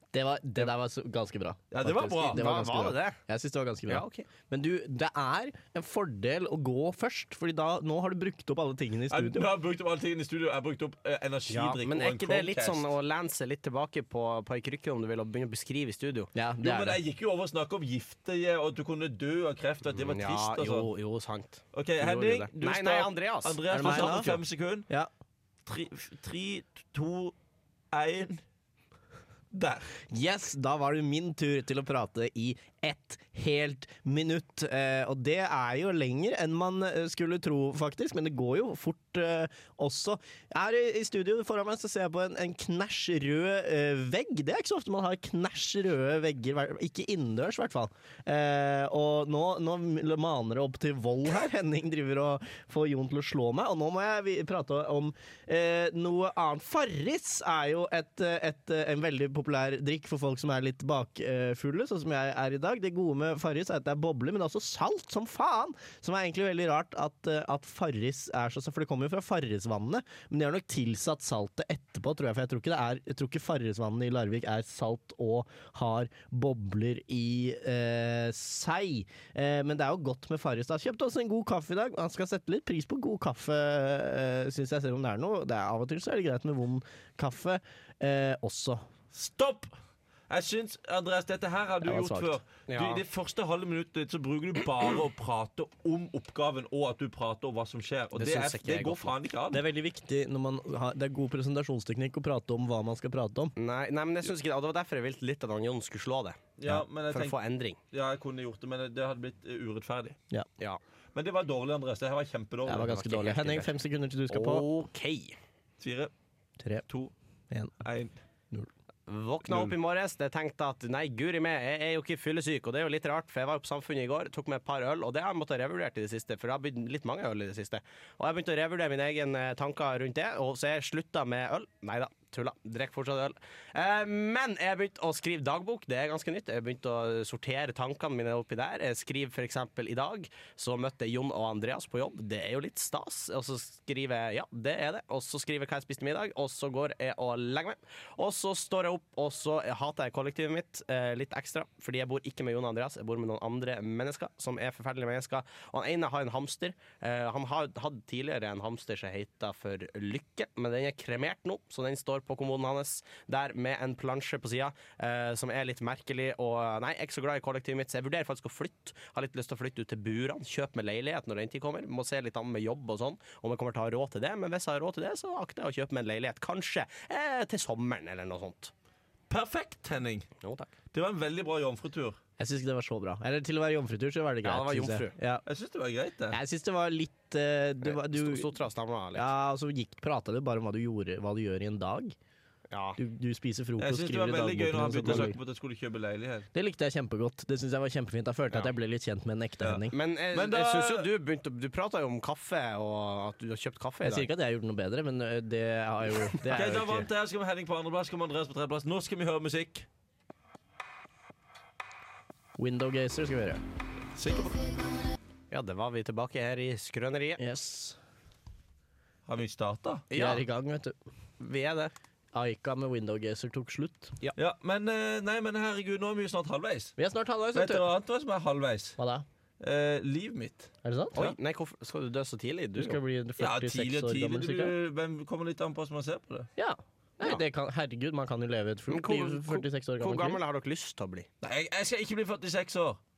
Det, var, det der var så, ganske bra. Ja, det var faktisk. bra. Det var, ganske bra. det? Jeg syns det var ganske bra. Ja, ok. Men du, det er en fordel å gå først, Fordi da, nå har du brukt opp alle tingene i Jeg, studio. jeg har brukt opp alle tingene i studio. Jeg har brukt opp eh, Ja, energidrikk men og er en ikke det litt Chromecast. sånn å lene seg litt tilbake på, på ei krykke, om du vil, og begynne å beskrive i studio? Ja, det Jo, er men det. jeg gikk jo over og snakket om giftige, og at du kunne dø av kreft, og at det var Mm, Ja, trist og jo, sånn. jo, sant. OK, jo, Henning. det. Du Nei, start- nei, Andreas. Andreas Er det får meg starte nå? om fem sekunder. Ja. Tre, tre, to, én Der. Yes, da var det min tur til å prate i ett helt minutt. Eh, og det er jo lenger enn man eh, skulle tro, faktisk, men det går jo fort eh, også. Her i, i studio foran meg så ser jeg på en, en knæsj rød eh, vegg. Det er ikke så ofte man har knæsj røde vegger, hver- ikke innendørs i hvert fall. Eh, og nå, nå maner det opp til vold her. Henning driver og får Jon til å slå meg, og nå må jeg vi- prate om eh, noe annet. Farris er jo et, eh, et, eh, en veldig populær drikk for folk som er litt bakfulle, sånn som jeg er i dag. Det gode med Farris er at det er bobler, men det er også salt som faen. Som er egentlig veldig rart at, eh, at Farris er så For det kommer jo fra Farrisvannet, men de har nok tilsatt saltet etterpå, tror jeg. For jeg tror ikke, det er- jeg tror ikke Farrisvannet i Larvik er salt og har bobler i eh, seg. Eh, men det er jo godt med Farris. da. Kjøpte også en god kaffe i dag. Man skal sette litt pris på god kaffe, eh, syns jeg, selv om det er noe. Det er Av og til så er det greit med vond kaffe eh, også. Stopp! Jeg syns, Andreas, dette her har du Det var gjort svagt. før. Du, Ja. I det første halve minuttet ditt så bruker du bare å prate om oppgaven, og at du prater om hva som skjer. Og Det det, syns er, ikke det jeg er går godt faen ikke Det an. er veldig viktig når man har Det er god presentasjonsteknikk å prate om hva man skal prate om. Nei, nei, men jeg synes ikke det. Og det var derfor jeg ville litt at han Jon skulle slå det. Ja, men jeg For å tenkte, få endring. ja, jeg kunne gjort det, men det hadde blitt eh, urettferdig. Ja. Men det var dårlig, Andreas. Det her var Det kjempedårlig. var ikke ganske dårlig. helt Henning, ideelt. fem sekunder til du skal på. OK. Fire, Tre, to, en. én Våkna opp i morges, det tenkte at nei, guri meg, jeg er jo ikke fyllesyk. Og det er jo litt rart, for jeg var jo på Samfunnet i går, tok med et par øl, og det har jeg måttet revurdere i det siste, for det har blitt litt mange øl i det siste. Og jeg begynte å revurdere mine egne tanker rundt det, og så jeg slutta med øl. Nei da, tulla. Drikker fortsatt øl. Eh, men jeg begynte å skrive dagbok, det er ganske nytt. Jeg begynte å sortere tankene mine oppi der. Jeg skriver for eksempel i dag, så møtte jeg Jon og Andreas på jobb. Det er jo litt stas. Og så skriver jeg ja, det er det. Og så skriver jeg hva jeg spiste til middag, og så går jeg og legger meg. Og så står jeg opp, og så hater jeg kollektivet mitt eh, litt ekstra, fordi jeg bor ikke med Jon og Andreas, jeg bor med noen andre mennesker som er forferdelige mennesker. Og han ene har en hamster. Eh, han har hatt tidligere en hamster som heter for Lykke, men den er kremert nå, så den står på kommoden hans der med en plansje på sida, eh, som er litt merkelig. Og eh, nei, jeg er ikke så glad i kollektivet mitt, så jeg vurderer faktisk å flytte. Har litt lyst til å flytte ut til burene, kjøpe meg leilighet når den tid kommer. Må se litt an med jobb og sånn, om jeg kommer til å ha råd til det. Men hvis jeg har råd til det, så akter jeg å kjøpe meg en leilighet, kanskje eh, til sommeren eller noe sånt. Perfekt, Henning. Jo, takk. Det var en veldig bra jomfrutur. Jeg syns ikke det var så bra. Eller til å være jomfrutur, så var det greit. Ja, det var synes jeg. jomfru. Ja. Jeg syns det var greit, det. Jeg syns det var litt eh, du, var- du, Sto- Stotra og stamma litt. Ja, altså gikk, pratet du bare om hva du, gjorde, hva du gjør i en dag? Ja. Du, du spiser frokost, Jeg syns det skriver var i veldig gøy når han dagboken begynte din, og så går å snakke du. om at jeg skulle kjøpe leilighet. Det likte jeg kjempegodt. Det synes jeg var kjempefint. Da følte jeg at jeg ble litt kjent med en ekte Henning. Men jeg, Men da- jeg syns jo du begynte Du prata jo om kaffe, og at du har kjøpt kaffe i Jeg sier dag. ikke at jeg har gjort noe bedre, men ø, det har jo det Ok, er da jo vant ikke. jeg. Så kommer Henning på andreplass, så kommer Andreas på tredjeplass. Nå skal vi høre musikk. Windowgazer skal vi gjøre. Ja, det var vi tilbake her i Skrøneriet. Yes. Har vi starta? Vi Ja, er i gang, vet du. vi er det. Aika med windowgazer tok slutt. Ja, men eh, Nei, men herregud, nå er vi jo snart halvveis. Vi er snart halvveis, Vet vet dere du. hva annet som er halvveis? Hva da? Eh, livet mitt. Er det sant? Oi, nei, hvorfor skal du dø så tidlig? Du skal bli Ja, 46 tidlig og år tidlig. gammel, Det sikkert. blir- men kommer litt an på hvordan man ser på det. Ja. Nei, det kan, herregud, man kan jo leve et fullt Men hvor- liv. 46 år Hvor gammel. gammel krig. har dere lyst til å bli? Nei, jeg, jeg skal ikke bli 46 år.